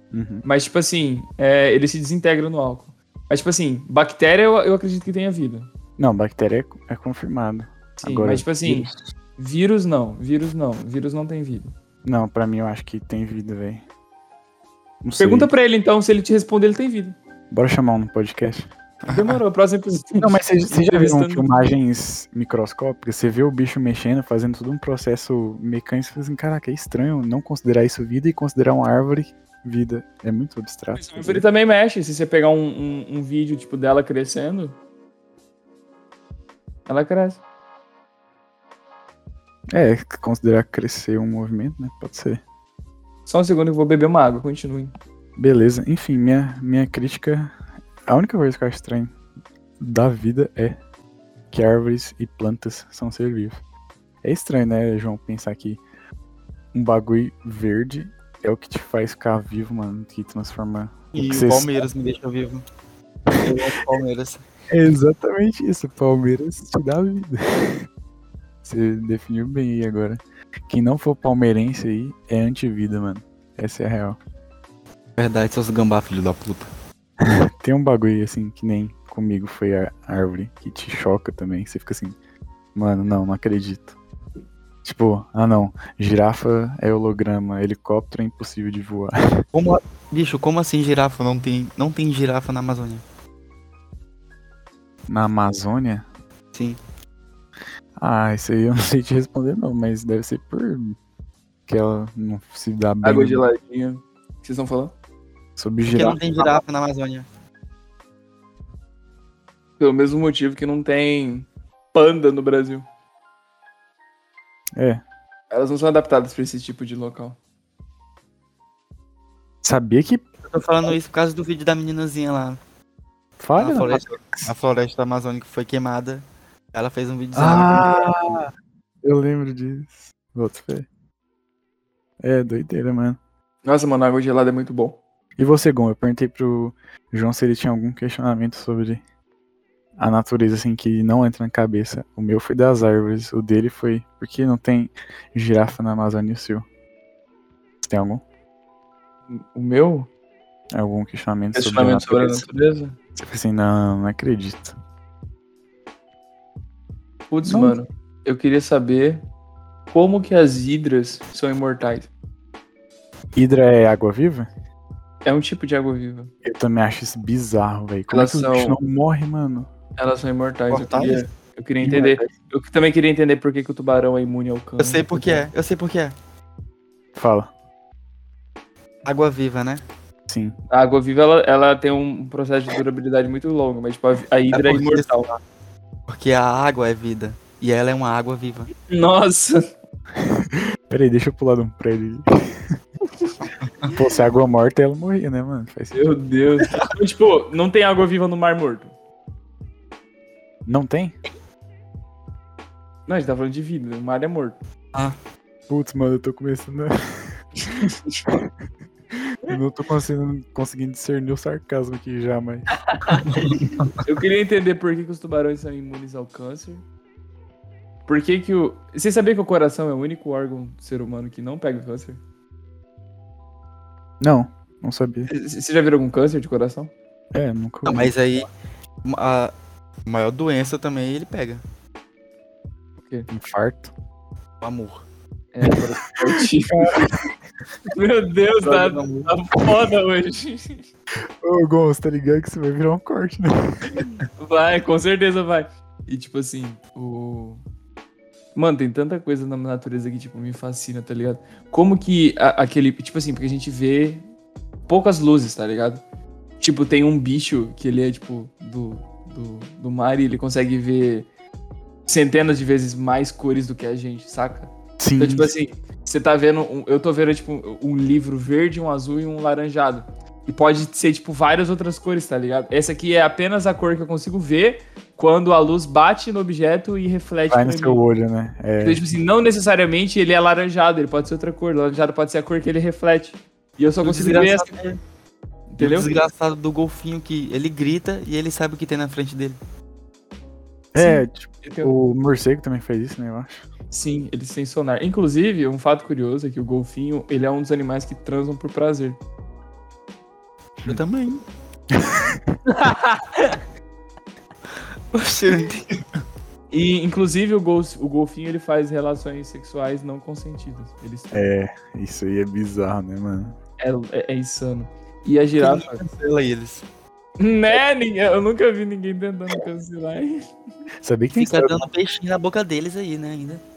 Uhum. Mas, tipo assim, é, ele se desintegra no álcool. Mas, tipo assim, bactéria eu, eu acredito que tenha vida. Não, bactéria é, co- é confirmado. Sim, Agora, mas, tipo assim, vírus? vírus não, vírus não, vírus não tem vida. Não, pra mim eu acho que tem vida, velho. Não sei. Pergunta pra ele então, se ele te responder, ele tem vida. Bora chamar um no podcast. Demorou, próximo episódio. Não, mas vocês vocês já viram Entrevistando- filmagens microscópicas? Você vê o bicho mexendo, fazendo todo um processo mecânico, você fala assim, caraca, é estranho não considerar isso vida e considerar uma árvore vida. É muito abstrato. Mas a árvore também mexe. Se você pegar um, um, um vídeo, tipo, dela crescendo, ela cresce. É, considerar crescer um movimento, né? Pode ser. Só um segundo que eu vou beber uma água, continuem. Beleza, enfim, minha, minha crítica. A única coisa que eu acho estranho da vida é que árvores e plantas são ser vivo. É estranho, né, João, pensar que um bagulho verde é o que te faz ficar vivo, mano, que transforma E que o vocês- Palmeiras me deixa vivo. Eu amo o Palmeiras. É exatamente isso. Palmeiras te dá vida. Você definiu bem aí agora. Quem não for palmeirense aí é antivida, mano. Essa é a real. Verdade, seus gambá, filho da puta. Tem um bagulho aí, assim que nem comigo foi a árvore que te choca também. Você fica assim, mano, não, não acredito. Tipo, ah não, girafa é holograma, helicóptero é impossível de voar. Como a- Bicho, como assim girafa? Não tem, não tem girafa na Amazônia. Na Amazônia? Sim. Ah, isso aí eu não sei te responder não, mas deve ser por que ela não se dá bem Água geladinha. O que vocês estão falando? sobre Porque girafa. não tem girafa na Amazônia. Pelo mesmo motivo que não tem panda no Brasil. É. Elas não são adaptadas pra esse tipo de local. Sabia que Eu tô falando isso por causa do vídeo da meninazinha lá. falha? a, na- floresta, a floresta amazônica foi queimada. Ela fez um vídeo Ah, eu lembro disso. Boto fé. É, doideira, mano. Nossa, mano, água gelada é muito bom. E você, Gon? Eu perguntei pro João se ele tinha algum questionamento sobre a natureza, assim, que não entra na cabeça. O meu foi das árvores, o dele foi por que não tem girafa na Amazônia e o seu. Você tem algum? O meu Algum questionamento, questionamento sobre a sobre a natureza? natureza. Você fica assim, não, não acredito. Putz, Não. mano, eu queria saber como que as hidras são imortais. Hidra é água viva? É um tipo de água viva. Eu também acho isso bizarro, velho. Como Elas é que os são- bichos não morrem, mano? Elas são imortais. Eu Imortais? queria, eu queria entender. Eu que- também queria entender por que, que o tubarão é imune ao câncer. Eu sei por que é, eu sei por que é. Fala. Água viva, né? Sim. A água viva, ela, ela tem um processo de durabilidade muito longo, mas tipo, a, a hidra é, porque- imortal. Porque a água é vida. E ela é uma água viva. Nossa! Peraí, deixa eu pular de um prédio. aqui. Pô, se a água morta, ela morria, né, mano? Faz sentido. Meu Deus. Então, tipo, não tem água viva no Mar Morto. Não tem? Não, a gente tá falando de vida. O mar é morto. Putz, mano, eu tô começando a... Eu não tô conseguindo, conseguindo discernir o sarcasmo aqui já, mas... Eu queria entender por que, que os tubarões são imunes ao câncer. Por que, que o. Você sabia que o coração é o único órgão do ser humano que não pega câncer? Não, não sabia. C- Você já viu algum câncer de coração? É, nunca... Não, mas aí a maior doença também ele pega. Infarto. O amor. É, Meu Deus, tá, tá foda hoje. Ô, Gon, você tá ligado que você vai virar um corte, né? Vai, com certeza vai. E tipo assim, o. Mano, tem tanta coisa na natureza que, tipo, me fascina, tá ligado? Como que a- aquele. Tipo assim, porque a gente vê poucas luzes, tá ligado? Tipo, tem um bicho que ele é, tipo, do, do, do mar e ele consegue ver centenas de vezes mais cores do que a gente, saca? Sim. Então, tipo assim, você tá vendo. um- eu tô vendo, tipo, um livro verde, um azul e um laranjado. E pode ser, tipo, várias outras cores, tá ligado? Essa aqui é apenas a cor que eu consigo ver quando a luz bate no objeto e reflete Vai no no seu mim. olho, né? É, Então, tipo assim, não necessariamente ele é laranjado, ele pode ser outra cor. Laranjado pode ser a cor que ele reflete. E eu só consigo ver essa, Desgraçado- entendeu? O desgraçado do golfinho que ele grita e ele sabe o que tem na frente dele. é tipo, Eu tenho- o morcego também faz isso, né, eu acho. Sim, eles têm sonar. Inclusive, um fato curioso é que o golfinho, ele é um dos animais que transam por prazer. Eu também. Poxa, eu entendi. E, inclusive, o, gol- o golfinho ele faz relações sexuais não consentidas. Ele É, isso aí é bizarro, né, mano? é, é- é insano. E a girafa. Cancela eles. Né, ninguém- eu nunca vi ninguém tentando cancelar. Sabia que tem Fica história... dando peixinho na boca deles aí, né, ainda.